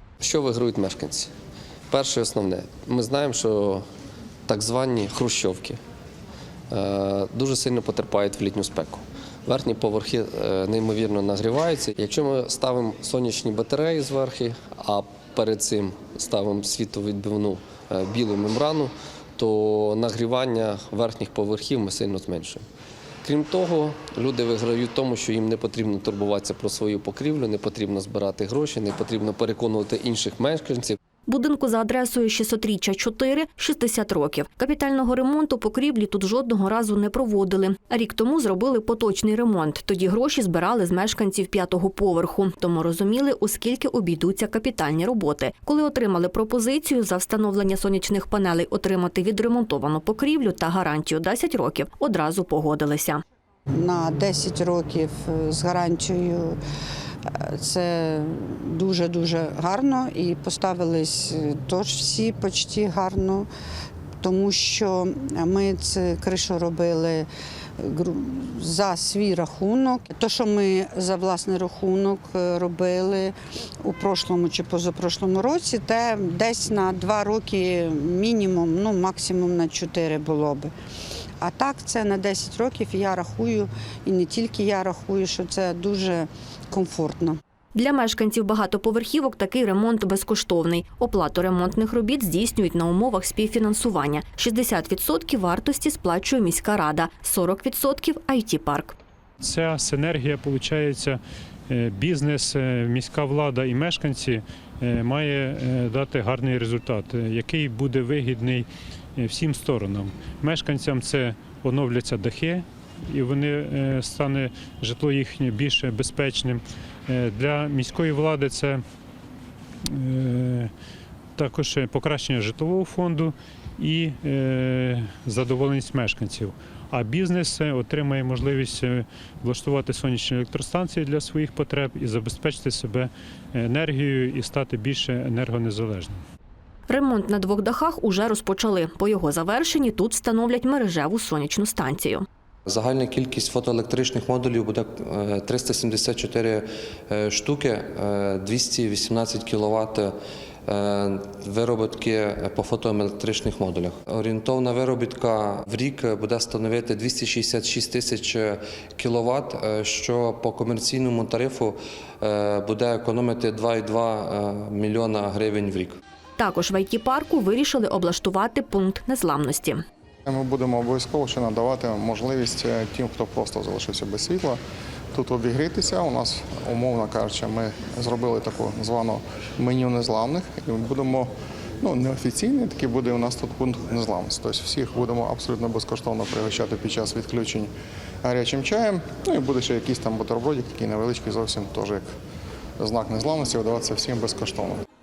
Що виграють мешканці? Перше основне, ми знаємо, що так звані хрущовки дуже сильно потерпають в літню спеку. Верхні поверхи е, неймовірно нагріваються. Якщо ми ставимо сонячні батареї зверху, а перед цим ставимо світовідбивну е, білу мембрану, то нагрівання верхніх поверхів ми сильно зменшуємо. Крім того, люди виграють тому, що їм не потрібно турбуватися про свою покрівлю, не потрібно збирати гроші, не потрібно переконувати інших мешканців. Будинку за адресою 600-річчя 4 – 60 років. Капітального ремонту покрівлі тут жодного разу не проводили. Рік тому зробили поточний ремонт. Тоді гроші збирали з мешканців п'ятого поверху. Тому розуміли, у скільки обійдуться капітальні роботи. Коли отримали пропозицію за встановлення сонячних панелей отримати відремонтовану покрівлю та гарантію 10 років, одразу погодилися. на 10 років е, з гарантією. Це дуже дуже гарно і поставились е, теж всі почти гарно, тому що ми цю кришу робили за свій рахунок. То, що ми за власний рахунок е, робили у прошлому чи позапрошлому році, те десь на два роки мінімум, ну максимум на чотири було би. А так це на 10 років я рахую, і не тільки я рахую, що це дуже комфортно. Для мешканців багатоповерхівок такий ремонт безкоштовний. Оплату ремонтних робіт здійснюють на умовах співфінансування. 60% вартості сплачує міська рада, 40% – IT-парк. Ця синергія, виходить, бізнес, е, міська влада і мешканці е, має е, дати гарний результат, е, який буде вигідний е, всім сторонам. Мешканцям це оновляться дахи, і вони е, стане житло їхнє більш безпечним. Е, Для міської влади це е, також покращення житлового фонду і е, задоволеність мешканців. А бізнес е, отримає можливість е, влаштувати сонячні електростанції для своїх потреб і забезпечити себе енергією і стати більше енергонезалежним. Ремонт на двох дахах уже розпочали. По його завершенні тут встановлять мережеву сонячну станцію. Загальна кількість фотоелектричних модулів буде е, 374 е, штуки, е, 218 кВт виробітки по фотоелектричних модулях. Орієнтовна виробітка в рік буде становити 266 тисяч кВт, що по комерційному тарифу е, буде економити 2,2 мільйона гривень в рік. Також в IT-парку вирішили облаштувати пункт незламності. Ми будемо обов'язково ще надавати можливість е, тим, хто просто залишився без світла, тут обігрітися. У нас, умовно кажучи, ми зробили таку звану меню незламних і будемо. Ну, неофіційний такий буде у нас тут пункт незламності. Тобто всіх будемо абсолютно безкоштовно пригощати під час відключень гарячим чаєм. Ну і буде ще якийсь там бутербродик, такий невеличкий, зовсім теж як знак незламності, видаватися всім безкоштовно.